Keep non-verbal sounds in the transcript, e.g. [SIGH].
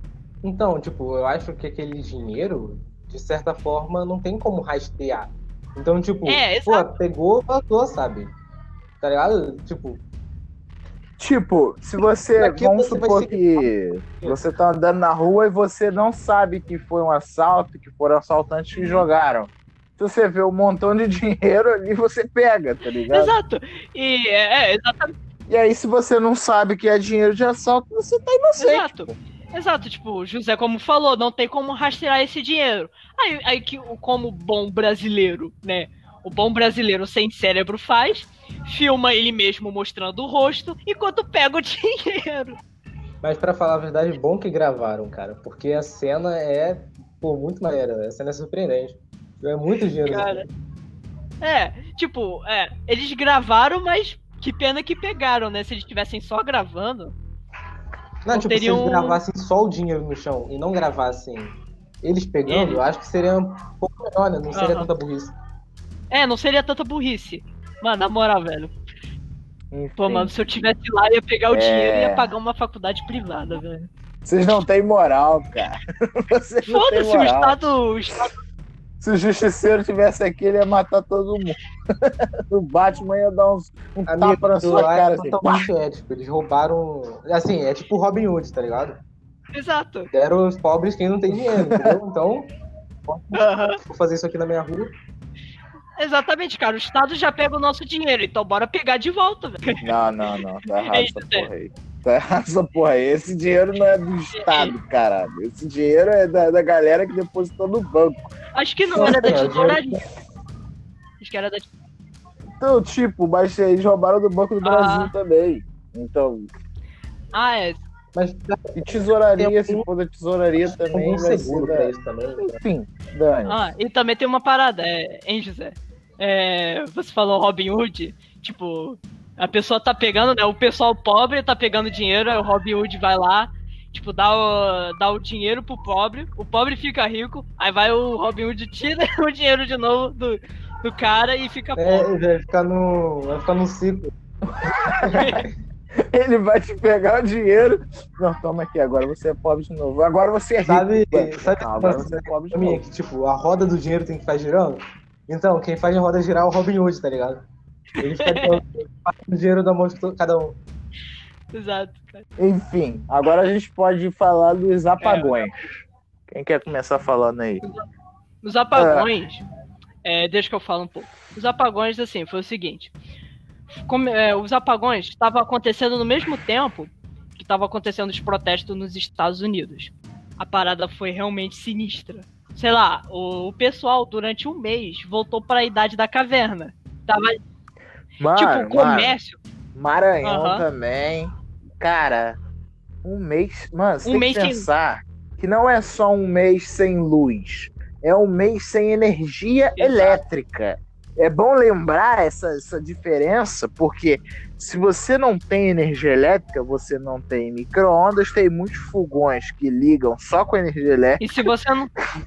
Então, tipo, eu acho que aquele dinheiro, de certa forma, não tem como rastrear. Então, tipo, É, pô, pegou, passou, sabe? Tá ligado? Tipo, Tipo, se você. Daqui vamos você supor que você tá andando na rua e você não sabe que foi um assalto, que foram assaltantes que jogaram. Se você vê um montão de [LAUGHS] dinheiro ali, você pega, tá ligado? Exato. E é, é, exatamente. E aí, se você não sabe que é dinheiro de assalto, você tá inocente. Exato. Exato, tipo, o José como falou, não tem como rastrear esse dinheiro. Aí, aí que o- como bom brasileiro, né? O bom brasileiro sem cérebro faz, filma ele mesmo mostrando o rosto, enquanto pega o [LAUGHS] dinheiro. mas pra falar a verdade, bom que gravaram, cara. Porque a cena é, pô, muito maneira. A cena é surpreendente. É muito dinheiro. Cara. É, tipo, é, eles gravaram, mas que pena que pegaram, né? Se eles estivessem só gravando. Não, não tipo, teriam- se eles gravassem só o dinheiro no chão e não gravassem eles pegando, Ele. eu acho que seria um pouco melhor, né? Não seria Aham. tanta burrice. É, não seria tanta burrice. Mano, na moral, velho. Enfim, Pô, mano, se eu tivesse lá, ia pegar o É. dinheiro e ia pagar uma faculdade privada, velho. Vocês não têm moral, cara. [LAUGHS] Vocês não têm Foda-se, o moral. Estado. o Estado Se o justiceiro tivesse aqui, ele ia matar todo mundo. [LAUGHS] o Batman ia dar uns, um Amigo, tapa na sua cara. Assim, totalmente ético. Eles roubaram. Assim, é tipo Robin Hood, tá ligado? Exato. Deram os pobres quem não tem dinheiro, entendeu? [LAUGHS] Então, vou fazer isso aqui na minha rua. Exatamente, cara. O Estado já pega o nosso dinheiro, então bora pegar de volta, velho. Não, não, não. Tá [LAUGHS] errado É essa isso, porra aí. Tá errado essa porra aí. Esse dinheiro não é do Estado, caralho. Esse dinheiro é da, da galera que depositou no banco. Acho que não, era da tesouraria. Acho que era da Então, tipo, mas eles roubaram do Banco do Ah. Brasil também. Então, Ah, é. Mas e tesouraria, se for da tesouraria também, vai seguro ser da... isso também. né? Enfim, Dani. Ah, e também tem uma parada, é, hein, José? É, você falou Robin Hood, tipo, a pessoa tá pegando, né? O pessoal pobre tá pegando dinheiro, aí o Robin Hood vai lá, tipo, dá o, dá o dinheiro pro pobre, o pobre fica rico, aí vai o Robin Hood tira [LAUGHS] o dinheiro de novo do, do cara e fica É, pobre. vai ficar no. Vai ficar num ciclo. [LAUGHS] Ele vai te pegar o dinheiro. Não, toma aqui, agora você é pobre de novo. Agora você é rico. Sabe, sabe agora você é pobre de novo. que, tipo, a roda do dinheiro tem que ficar girando? Então, quem faz a roda girar é o Robin Hood, tá ligado? Ele fica [LAUGHS] o dinheiro da mão de cada um. Exato, cara. Enfim, agora a gente pode falar dos apagões. Quem quer começar falando aí? Os apagões, é, deixa que eu falo um pouco. Os apagões, assim, foi o seguinte: como, é, os apagões estavam acontecendo no mesmo tempo que estavam acontecendo os protestos nos Estados Unidos. A parada foi realmente sinistra. Sei lá, o, pessoal durante um mês voltou para a idade da caverna. Tava Mano, tipo comércio. Maranhão Aham. também. Cara, um mês. Mano, você Um tem que sem- pensar que não é só um mês sem luz. É um mês sem energia Exato. elétrica. É bom lembrar essa, essa diferença, porque se você não tem energia elétrica, você não tem micro-ondas, tem muitos fogões que ligam só com energia elétrica. E se você não.